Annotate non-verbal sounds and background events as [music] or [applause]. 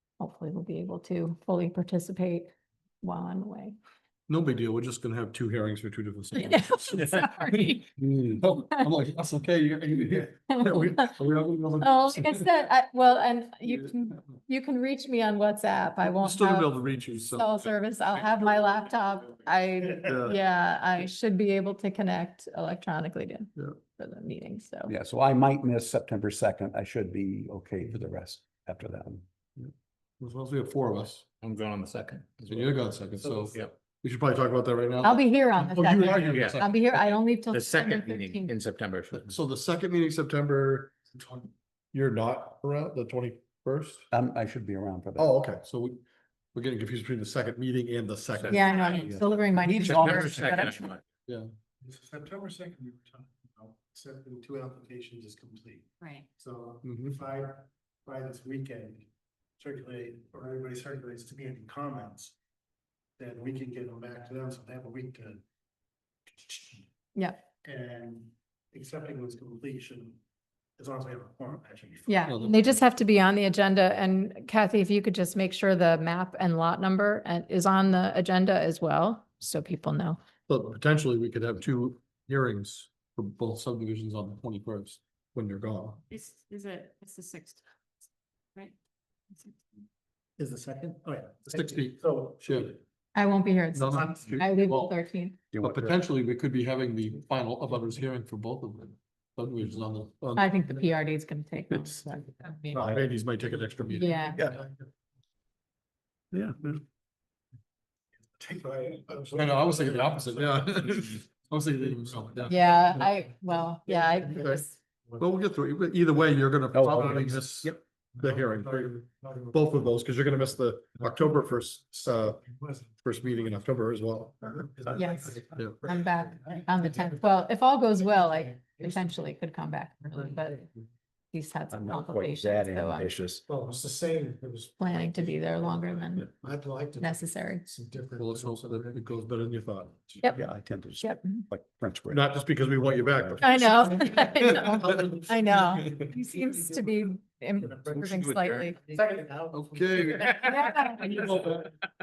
hopefully we'll be able to fully participate while I'm away. No big deal. We're just gonna have two hearings for two different. [laughs] [laughs] Yeah, sorry. Mm. Oh, I'm like, that's okay. You're, you're here. [laughs] Are we- Oh, are we all gonna be [laughs] able like I to- said, I, well, and you Yeah. can, you can reach me on WhatsApp. I I'm won't Still gonna be able to have reach you, so. cell service. I'll have my laptop. I, Yeah. yeah, I should be able to connect electronically to, Yeah. for the meeting, so. Yeah, so I might miss September second. I should be okay for the rest after that. one. As long as we have four of us. I'm going on the second. as So well. you're gone second, so- Yep. We should probably talk about that right now. I'll be here on the Oh, you are second. here on the Yeah. second. I'll be here. I don't leave till. The September second meeting 13th. in September. So the second meeting, September, you're not around, the twenty-first? Um, I should be around for that. Oh, okay, so we, we're getting confused between the second meeting and the second. Yeah, I know. I'm Yeah. delivering my. He's newsletter, September but I'm second. I'm like, September second, we were talking about accepting two applications is complete. Right. So Mhm. if I, by this weekend, circulate, or everybody circulates to me any comments, then we can get them back to them, so they have a week to. Yeah. And accepting was completion, as long as we have a form, actually. Yeah, Well, and they just have to be on the agenda. And Kathy, if you could just make sure the map and lot number and is on the agenda as well, so people know. But potentially, we could have two hearings for both subdivisions on the twenty-first when you're gone. Is, is it, it's the sixth, right? Is the second, oh yeah. The 16th. So. Sure. I won't be here. at No, six. no, I leave well, on thirteen. You But want to- potentially, we could be having the final of others hearing for both of them. Subdivisions on the. on- I think the PRD is gonna take. long, so I mean, Uh, Andy's might take an extra meeting. Yeah. Yeah. Yeah. Take my. I know, I was thinking the opposite, yeah. [laughs] I was thinking. the- Yeah, I, well, yeah, I Okay. just- Well, we'll get through it, but either way, you're gonna Oh, probably okay. miss the hearing, both of those, because you're gonna miss the October first, uh, first meeting in October as well. Yes. Yeah. I'm back on the tenth. Well, if all goes well, I potentially could come back, early, but he's had I'm some not quite complications, that so uh, I'm ambitious. Well, it's the same, it was. planning to be there longer than I'd like to. necessary. Some different. Well, it's also that it goes better than you thought. Yep. Yeah, I tend to, Yep. like French. bread. Not just because we want you back. but- I know. [laughs] Oh, I know. [laughs] I know. He seems to be improving to adjourn. slightly. Second now. [laughs] Okay,